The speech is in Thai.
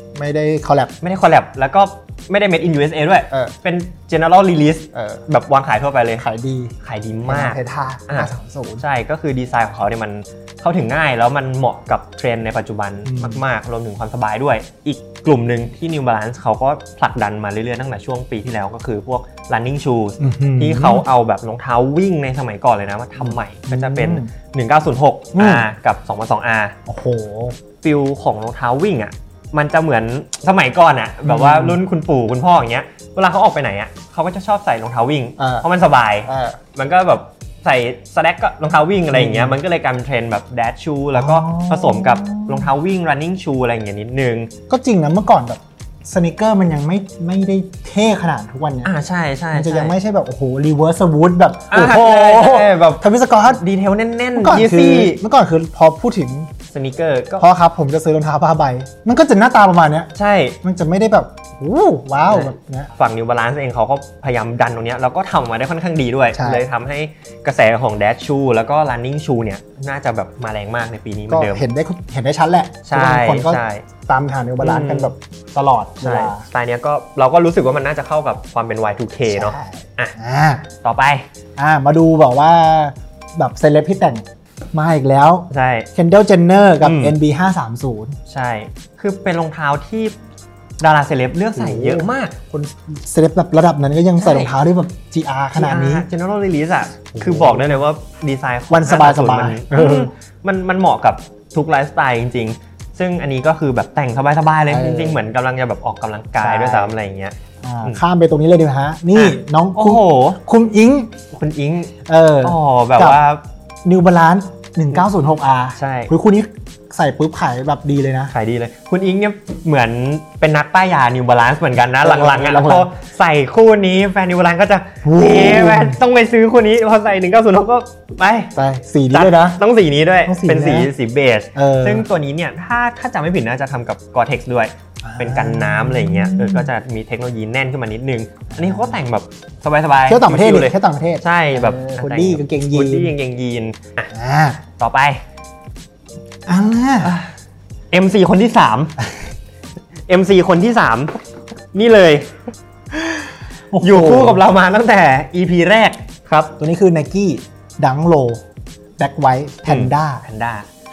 ไม่ได้คอลแลบ ไม่ได้คอลแลบแล้วก็ไม่ได้ made in USA ด้วย เออ เป็น general release เออ แบบวางขายทั่วไปเลย ขายดี ขายดีมาก เพทา อ่ะ สามศูนย์ ใช่ ก็คือดีไซน์ของเขาเนี่ยมันเข้าถึงง่ายแล้วมันเหมาะกับเทรนด์ในปัจจุบัน อืม มาก ๆ รวมถึงความสบายด้วย อีกกลุ่มหนึ่งที่ New Balance เขาก็ผลักดันมาเรื่อย ๆ ตั้งแต่ช่วงปีที่แล้วก็คือพวก running shoes ที่เขาเอาแบบรองเท้าวิ่งในสมัยก่อนเลยนะมาทำใหม่ก็จะเป็น อืม 1906R กับ 2002R โอ้โห ฟิลของรองเท้าวิ่งอ่ะมันจะเหมือนสมัยก่อนอ่ะแบบว่ารุ่นคุณปู่คุณพ่ออย่างเงี้ยเวลาเขาออกไปไหนอ่ะเขาก็จะชอบใส่รองเท้าวิ่ง อ่า เพราะมันสบาย เออ มันก็แบบใส่สแต็กก็รองเท้าวิ่งอะไรอย่างเงี้ย อืม มันก็เลยกลายเป็นเทรนด์แบบแดชชูแล้วก็ อ๋อ ผสมกับรองเท้าวิ่ง running shoe อะไรอย่างเงี้ยนิดนึง ก็จริงนะเมื่อก่อนแบบสนิเกอร์มันยังไม่ไม่ได้เท่ขนาดทุกวันเนี่ย อ่าใช่ใช่ มันจะ ใช่ ยังไม่ใช่แบบโอ้โหรีเวิร์สวูดแบบ อ่า โอ้โห ใช่ใช่แบบ ทวิสกอต ดีเทลแน่น เมื่อก่อน ๆยี คือ ซี่ เมื่อก่อนคือพอพูดถึง สนิเกอร์ก็ พ่อครับผมจะซื้อรองเท้าผ้าใบ มันก็จะหน้าตาประมาณเนี้ย ใช่ มันจะไม่ได้แบบอู้ว้าว ใช่ แบบเนี้ย ฝั่ง New Balance เองเขาก็พยายามดันตรงเนี้ยแล้วก็ทำมาได้ค่อนข้างดีด้วย ใช่ เลยทำให้กระแสของ Dash Shoe แล้วก็ Running Shoe เนี่ยน่าจะแบบมาแรงมากในปีนี้เหมื ก็ อนเดิม เห็นได้เห็นได้ชัดแหละ ใช่ ทุกคนก็ ใช่ ตามฐานนิวบาลาน อืม กันแบบตลอดเว ใช่ ลา สไตล์เนี้ยก็เราก็รู้สึกว่ามันน่าจะเข้ากับความเป็น Y2K เนาะ ใช่ อ่ะ อ่า ต่อไป อ่ามาดูแบบว่าแบบเซเลบที่แต่งมาอีกแล้ว ใช่ Kendall Jenner กับ อืม NB 530 ใช่ คือเป็นรองเท้าที่ดาราเซเลบเลือกใส่เยอะมาก คนเซเลบแบบระดับนั้นก็ยังใส่ ใช่ รองเท้าที่แบบ GR ขนาดนี้ General Release อ่ะ โอ้โห คือบอกได้เลยว่าดีไซน์ของ วันสบายๆ 530มัน เออ มันมันเหมาะกับทุกไลฟ์สไตล์จริง ๆ ซึ่งอันนี้ก็คือแบบแต่งสบายๆเลย เออ จริง ๆ เหมือนกำลังจะแบบออกกำลังกาย ใช่ ด้วยซ้ำอะไรอย่างเงี้ย อ่า อืม ข้ามไปตรงนี้เลยดีกว่าฮะนี่ อ่ะ น้อง โอ้ คุม โห คุมอิง คุณอิง เออ อ๋อแบบ กับ ว่า นิวบาลานซ์ 1906R ใช่ คุยคู่นี้ ใส่ปุ๊บขายแบบดีเลยนะ ขายดีเลย คุณอิงเนี่ยเหมือนเป็นนักป้ายยานิวบาลานซ์เหมือนกันนะ เออ หลังๆอ่ะ หลังๆ พอใส่คู่นี้แฟนนิวบาลานซ์ก็จะ โอ้ เอ๊ะแฟนต้องไปซื้อคู่นี้ พอใส่หนึ่งเก้าศูนย์ก็ไป ใช่สีนี้เลยนะ ต้องสีนี้ด้วย ต้องสี เป็นสี นะ สีเบจ เออ ซึ่งตัวนี้เนี่ยถ้าถ้าจำไม่ผิดน่าจะทำกับกอเท็กซ์ด้วย เป็นกันน้ำอะไรอย่างเงี้ยเออก็จะมีเทคโนโลยีแน่นขึ้นมานิดนึง อันนี้เขาก็แต่งแบบสบายๆ เที่ยวต่างประเทศ ชิ ดิ วๆเลย เที่ยวต่างประเทศ ใช่แบบ เออฮูดดี้กางเกงยีน ฮูดดี้กางเกงยีนอ่ะ อ่า ต่อไป อ่า MC คนที่ สาม MC คนที่สามนี่เลย โโห อยู่คู่กับเรามาตั้งแต่ EP แรกครับ ตัวนี้คือ n นกี้ดังโลแบ็คไวท์แพนด้า แพนด้า